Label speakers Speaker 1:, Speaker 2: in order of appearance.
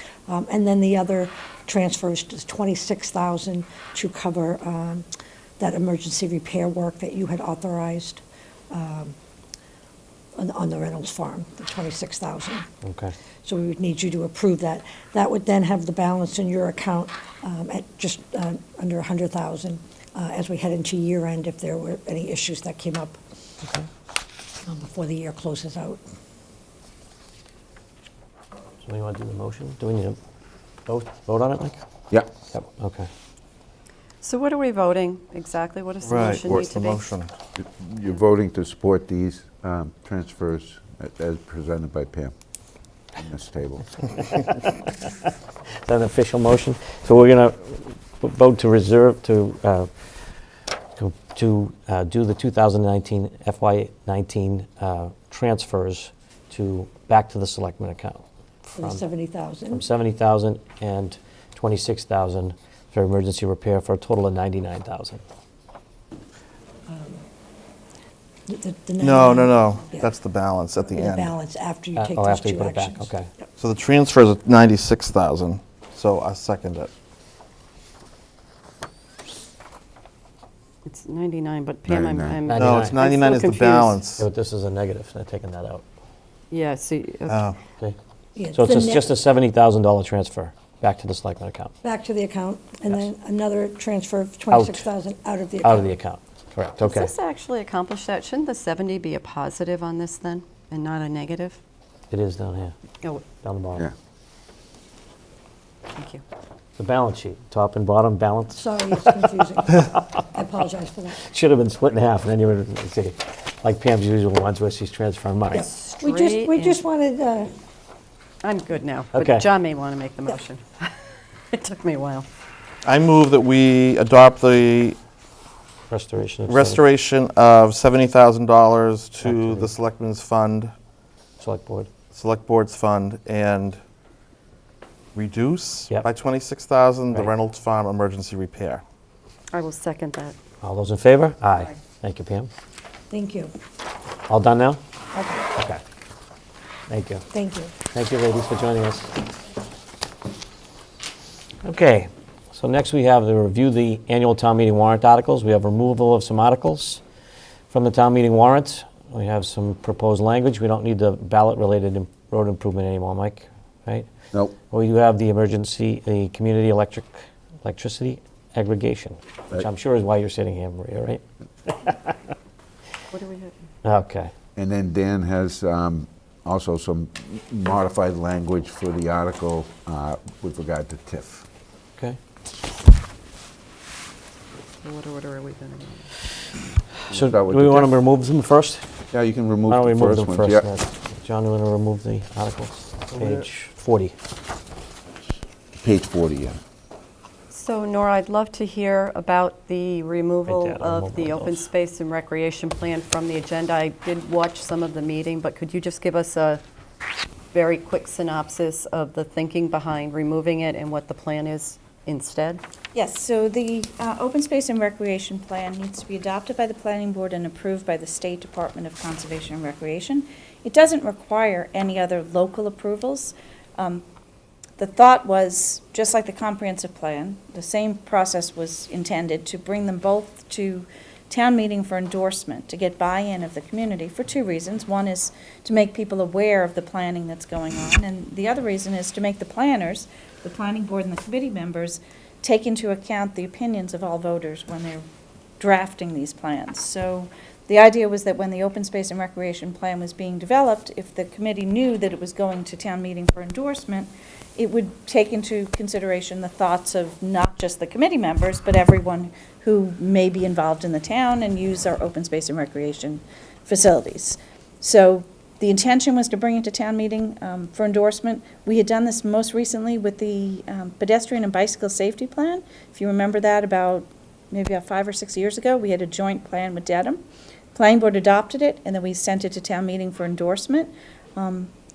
Speaker 1: Um, And then the other transfer is just 26,000 to cover um, that emergency repair work that you had authorized um, on on the Reynolds Farm, the 26,000.
Speaker 2: Okay.
Speaker 1: So we would need you to approve that. That would then have the balance in your account um, at just uh, under 100,000 uh, as we head into year end if there were any issues that came up um, before the year closes out.
Speaker 2: So you want to do the motion? Do we need to vote, vote on it, Mike?
Speaker 3: Yeah.
Speaker 2: Yep, okay.
Speaker 4: So what are we voting exactly? What does the motion need
Speaker 3: What's
Speaker 4: to
Speaker 3: the
Speaker 4: be?
Speaker 3: motion? You're voting to support these um, transfers a- as presented by Pam on this table.
Speaker 2: Is that an official motion? So we're going to vote to reserve, to, uh, to- to uh, do the 2019 FY19 uh, transfers to, back to the selectmen account.
Speaker 1: for the 70,000.
Speaker 2: From- From 70,000 and 26,000 for emergency repair for a total of 99,000.
Speaker 1: The- the- the
Speaker 5: No, no,
Speaker 1: 99
Speaker 5: no.
Speaker 1: Yeah.
Speaker 5: That's the balance at the
Speaker 1: The
Speaker 5: end.
Speaker 1: balance after you
Speaker 2: Uh,
Speaker 1: take
Speaker 2: Oh,
Speaker 1: those
Speaker 2: after you
Speaker 1: two
Speaker 2: put it back,
Speaker 1: actions.
Speaker 2: okay.
Speaker 5: So the transfer is 96,000, so I second it.
Speaker 4: It's 99, but Pam, I'm-
Speaker 3: 99.
Speaker 4: I'm.
Speaker 5: No, it's
Speaker 2: Ninety-nine.
Speaker 5: 99
Speaker 4: I'm
Speaker 5: is
Speaker 4: still
Speaker 5: the
Speaker 4: confused.
Speaker 5: balance.
Speaker 2: So This is a negative, so they're taking that out.
Speaker 4: Yeah, see, okay.
Speaker 5: Oh,
Speaker 2: Okay?
Speaker 1: Yeah,
Speaker 2: So
Speaker 1: the
Speaker 2: it's just-
Speaker 1: net-
Speaker 2: just a $70,000 transfer back to the selectmen account,
Speaker 1: Back to the account, and
Speaker 2: Yes.
Speaker 1: then another transfer of 26,000 out of the account.
Speaker 2: out of the account. Correct,
Speaker 4: Does
Speaker 2: okay.
Speaker 4: this actually accomplish that? Shouldn't the 70 be a positive on this then, and not a negative?
Speaker 2: It is down here,
Speaker 4: Oh,
Speaker 2: down the
Speaker 3: Yeah.
Speaker 2: bottom.
Speaker 4: thank you.
Speaker 2: The balance sheet, top and bottom balance,
Speaker 1: Sorry, it's confusing. I apologize for that.
Speaker 2: should have been split in half, and then you would see, like Pam's usual ones where she's transferring money.
Speaker 1: Yes. We just, we
Speaker 4: Straight
Speaker 1: just
Speaker 4: in.
Speaker 1: wanted, uh,
Speaker 4: I'm good now.
Speaker 2: Okay.
Speaker 4: But John may want to make the motion. It took me a while.
Speaker 5: I move that we adopt the
Speaker 2: Restoration of. select-
Speaker 5: restoration of $70,000 to
Speaker 2: Actually.
Speaker 5: the Selectmen's Fund,
Speaker 2: Select Board.
Speaker 5: Select Board's Fund, and reduce
Speaker 2: Yep.
Speaker 5: by 26,000 the
Speaker 2: Right.
Speaker 5: Reynolds Farm emergency repair.
Speaker 4: I will second that.
Speaker 2: All those in favor? Aye.
Speaker 4: Aye.
Speaker 2: Thank you, Pam.
Speaker 1: thank you.
Speaker 2: All done now?
Speaker 1: Okay,
Speaker 2: Okay. Thank you.
Speaker 1: thank you.
Speaker 2: Thank you, ladies, for joining us. Okay, so next we have the review the annual town meeting warrant articles. We have removal of some articles from the town meeting warrant. We have some proposed language. We don't need the ballot-related im- road improvement anymore, Mike, right?
Speaker 3: Nope.
Speaker 2: We do have the emergency, the community electric, electricity aggregation, which
Speaker 3: Right.
Speaker 2: I'm sure is why you're sitting here, Maria, right?
Speaker 4: What do we have?
Speaker 2: Okay,
Speaker 3: And then Dan has um, also some modified language for the article uh, with regard to TIF.
Speaker 2: okay.
Speaker 4: In What order are we going to go?
Speaker 2: So do
Speaker 3: Start with
Speaker 2: we
Speaker 3: the
Speaker 2: want to
Speaker 3: diff-
Speaker 2: remove them first?
Speaker 3: Yeah, you can remove
Speaker 2: Why don't we
Speaker 3: the
Speaker 2: remove
Speaker 3: first
Speaker 2: them
Speaker 3: one.
Speaker 2: first?
Speaker 3: Yeah.
Speaker 2: then? John, you want to remove the articles?
Speaker 5: there.
Speaker 2: Page 40.
Speaker 3: Page 40, yeah.
Speaker 4: So Nora, I'd love to hear about the removal
Speaker 2: Right there, I'll
Speaker 4: of
Speaker 2: move
Speaker 4: the
Speaker 2: on
Speaker 4: open
Speaker 2: those.
Speaker 4: space and recreation plan from the agenda. I did watch some of the meeting, but could you just give us a very quick synopsis of the thinking behind removing it and what the plan is instead?
Speaker 6: Yes, so the uh, Open Space and Recreation Plan needs to be adopted by the Planning Board and approved by the State Department of Conservation and Recreation. It doesn't require any other local approvals. Um, The thought was, just like the comprehensive plan, the same process was intended to bring them both to town meeting for endorsement, to get buy-in of the community for two reasons. One is to make people aware of the planning that's going on, and the other reason is to make the planners, the planning board and the committee members, take into account the opinions of all voters when they're drafting these plans. So the idea was that when the open space and recreation plan was being developed, if the committee knew that it was going to town meeting for endorsement, it would take into consideration the thoughts of not just the committee members, but everyone who may be involved in the town and use our open space and recreation facilities. So the intention was to bring it to town meeting um, for endorsement. We had done this most recently with the um, pedestrian and bicycle safety plan. If you remember that, about maybe about five or six years ago, we had a joint plan with Dedham. Planning board adopted it, and then we sent it to town meeting for endorsement. Um,